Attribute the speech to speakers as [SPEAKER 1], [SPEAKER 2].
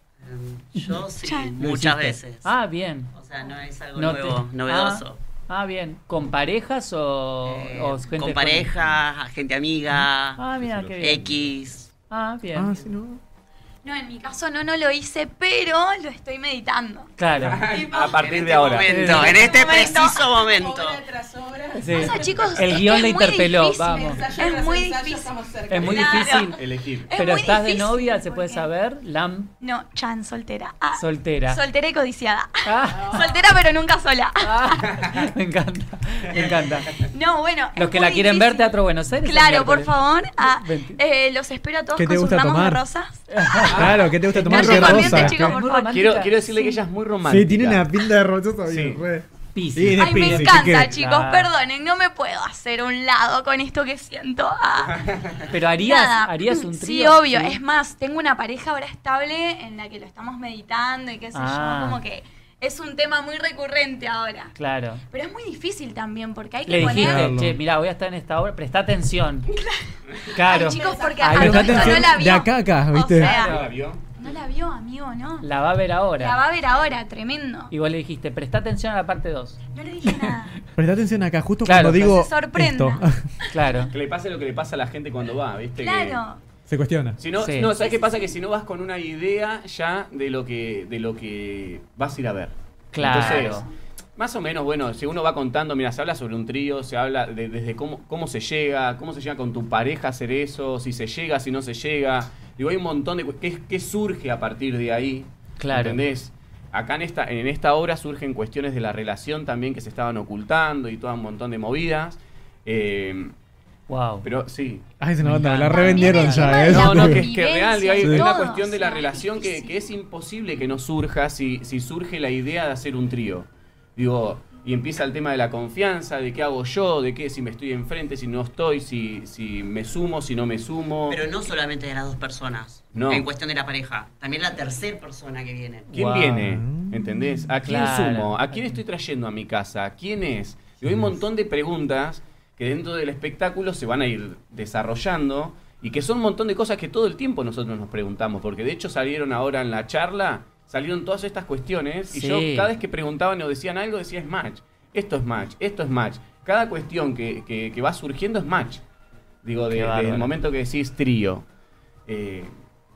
[SPEAKER 1] Em, Yo sí,
[SPEAKER 2] Ya.
[SPEAKER 1] muchas veces.
[SPEAKER 3] Ah, bien.
[SPEAKER 1] O sea, no es algo
[SPEAKER 3] No te-
[SPEAKER 1] nuevo, novedoso.
[SPEAKER 3] Ah, bien. ¿Con parejas o,
[SPEAKER 1] Eh,
[SPEAKER 3] o gente
[SPEAKER 1] con
[SPEAKER 3] joven?
[SPEAKER 1] pareja, gente amiga,
[SPEAKER 3] Ah, mira, qué bien.
[SPEAKER 1] X.
[SPEAKER 3] Ah, bien.
[SPEAKER 4] Ah, sí, no.
[SPEAKER 2] No, en mi caso no, no lo hice, pero lo estoy meditando.
[SPEAKER 3] Claro.
[SPEAKER 5] A partir
[SPEAKER 1] En
[SPEAKER 5] de
[SPEAKER 1] este
[SPEAKER 5] ahora.
[SPEAKER 1] momento, en
[SPEAKER 2] En
[SPEAKER 1] este
[SPEAKER 2] este momento.
[SPEAKER 1] preciso momento.
[SPEAKER 6] Obra tras obra.
[SPEAKER 3] Sí.
[SPEAKER 2] Pasa, chicos,
[SPEAKER 3] El
[SPEAKER 2] es
[SPEAKER 3] guión
[SPEAKER 2] que
[SPEAKER 3] le
[SPEAKER 2] es muy
[SPEAKER 3] interpeló,
[SPEAKER 2] difícil.
[SPEAKER 3] vamos.
[SPEAKER 6] Ensayo
[SPEAKER 2] Es
[SPEAKER 6] tras
[SPEAKER 2] muy
[SPEAKER 6] ensayo,
[SPEAKER 2] difícil.
[SPEAKER 6] estamos cerca.
[SPEAKER 3] Es muy
[SPEAKER 2] Claro.
[SPEAKER 3] difícil.
[SPEAKER 5] Elegir.
[SPEAKER 2] Es
[SPEAKER 3] Pero
[SPEAKER 2] muy
[SPEAKER 3] estás de
[SPEAKER 2] difícil,
[SPEAKER 3] novia, se puede
[SPEAKER 2] porque-
[SPEAKER 3] saber. Lam,
[SPEAKER 2] No, Chan, soltera. Ah,
[SPEAKER 3] soltera.
[SPEAKER 2] soltera y codiciada.
[SPEAKER 3] Ah,
[SPEAKER 2] Soltera, pero nunca sola.
[SPEAKER 3] ah, me encanta, me encanta.
[SPEAKER 2] No, bueno. es
[SPEAKER 3] Los que la
[SPEAKER 2] muy
[SPEAKER 3] quieren ver,
[SPEAKER 2] difícil.
[SPEAKER 3] Teatro Buenos Aires. el
[SPEAKER 2] Claro, por
[SPEAKER 3] miércoles.
[SPEAKER 2] favor. Ah,
[SPEAKER 3] Veinti-
[SPEAKER 2] eh, los espero a todos
[SPEAKER 4] ¿Qué te
[SPEAKER 2] con sus
[SPEAKER 4] gusta
[SPEAKER 2] ramos
[SPEAKER 4] tomar?
[SPEAKER 2] de rosas.
[SPEAKER 5] Ah,
[SPEAKER 4] Ah, Claro, ¿qué te gusta tomar?
[SPEAKER 2] No
[SPEAKER 4] ¿Qué
[SPEAKER 2] se
[SPEAKER 4] rosa?
[SPEAKER 2] convierte, chicos,
[SPEAKER 3] Muy
[SPEAKER 2] por favor.
[SPEAKER 3] romántica.
[SPEAKER 5] Quiero, quiero decirle que ella es muy romántica.
[SPEAKER 4] Sí, tiene una pinta de rochosa
[SPEAKER 5] Sí.
[SPEAKER 4] bien re.
[SPEAKER 3] Piscis.
[SPEAKER 4] Sí.
[SPEAKER 2] Ay, me
[SPEAKER 4] Piscis,
[SPEAKER 2] encanta,
[SPEAKER 4] ¿qué?
[SPEAKER 2] chicos.
[SPEAKER 3] Claro.
[SPEAKER 2] Perdonen, no me puedo hacer un lado con esto que siento. Ah.
[SPEAKER 3] Pero harías,
[SPEAKER 2] Nada.
[SPEAKER 3] harías un trío.
[SPEAKER 2] Sí, obvio.
[SPEAKER 3] Sí.
[SPEAKER 2] Es más, tengo una pareja ahora estable en la que lo estamos meditando y qué sé
[SPEAKER 3] Ah.
[SPEAKER 2] yo. Como que es un tema muy recurrente ahora.
[SPEAKER 3] Claro.
[SPEAKER 2] Pero es muy difícil también porque hay que
[SPEAKER 3] Le dijiste,
[SPEAKER 2] poner.
[SPEAKER 4] Claro.
[SPEAKER 3] che, mirá, voy a estar en esta obra, presta atención.
[SPEAKER 2] Ay,
[SPEAKER 3] Claro.
[SPEAKER 2] chicos, porque
[SPEAKER 3] Ahí
[SPEAKER 2] a
[SPEAKER 3] está.
[SPEAKER 2] todo esto no la vio.
[SPEAKER 4] De acá a acá, ¿viste?
[SPEAKER 2] O
[SPEAKER 5] ¿No la
[SPEAKER 2] sea,
[SPEAKER 5] vio?
[SPEAKER 2] no la vio, amigo, no.
[SPEAKER 3] La va a ver ahora.
[SPEAKER 2] La va a ver ahora, tremendo.
[SPEAKER 3] Y vos le dijiste, presta atención a la parte 2.
[SPEAKER 2] No le dije nada.
[SPEAKER 4] Presta atención acá, justo
[SPEAKER 3] Claro,
[SPEAKER 4] cuando digo
[SPEAKER 2] se sorprenda.
[SPEAKER 4] esto.
[SPEAKER 3] Claro.
[SPEAKER 5] Que le pase lo que le pasa a la gente cuando va, ¿viste? Que-
[SPEAKER 2] Claro.
[SPEAKER 4] se cuestiona.
[SPEAKER 5] Si no,
[SPEAKER 3] Sí.
[SPEAKER 5] no, ¿sabes qué pasa? Que si no vas con una idea ya de lo que, de lo que vas a ir a ver.
[SPEAKER 3] Claro.
[SPEAKER 5] Entonces, más o menos, bueno, si uno va contando, mira, se habla sobre un trío, se habla de- desde cómo, cómo se llega, cómo se llega con tu pareja a hacer eso, si se llega, si no se llega. Digo, hay un montón de cu- qué, qué surge a partir de ahí.
[SPEAKER 3] Claro.
[SPEAKER 5] ¿Entendés? Acá en esta, en esta obra surgen cuestiones de la relación también que se estaban ocultando y todo un montón de movidas. Eh,
[SPEAKER 3] Wow.
[SPEAKER 5] pero sí,
[SPEAKER 4] Ay, se nos nota, la
[SPEAKER 2] También
[SPEAKER 4] revendieron
[SPEAKER 2] el tema
[SPEAKER 4] ya,
[SPEAKER 2] de
[SPEAKER 4] ¿eh?
[SPEAKER 2] la
[SPEAKER 5] no, no, que es
[SPEAKER 2] convivencia
[SPEAKER 5] que real, digo, hay
[SPEAKER 2] y
[SPEAKER 5] hay una
[SPEAKER 2] todo,
[SPEAKER 5] cuestión de
[SPEAKER 2] o sea,
[SPEAKER 5] la relación que,
[SPEAKER 2] difícil.
[SPEAKER 5] que es imposible que no surja si, si surge la idea de hacer un trío. Digo, y empieza el tema de la confianza, de qué hago yo, de qué, si me estoy enfrente, si no estoy, si, si me sumo, si no me sumo.
[SPEAKER 1] Pero no solamente de las dos personas.
[SPEAKER 5] No.
[SPEAKER 1] En cuestión de la pareja. También la tercera persona que viene.
[SPEAKER 5] ¿Quién
[SPEAKER 3] Wow.
[SPEAKER 5] viene? ¿Entendés? ¿A quién
[SPEAKER 3] Claro.
[SPEAKER 5] sumo? ¿A quién estoy trayendo a mi casa? ¿Quién es? Y hay un montón de preguntas que dentro del espectáculo se van a ir desarrollando y que son un montón de cosas que todo el tiempo nosotros nos preguntamos, porque de hecho salieron ahora en la charla, salieron todas estas cuestiones y
[SPEAKER 3] Sí.
[SPEAKER 5] yo cada vez que preguntaban o decían algo decía es match, esto es match, esto es match. Cada cuestión que, que- que va surgiendo es match. Digo,
[SPEAKER 3] Qué
[SPEAKER 5] de- desde
[SPEAKER 3] bárbaro.
[SPEAKER 5] el momento que decís trío. Eh,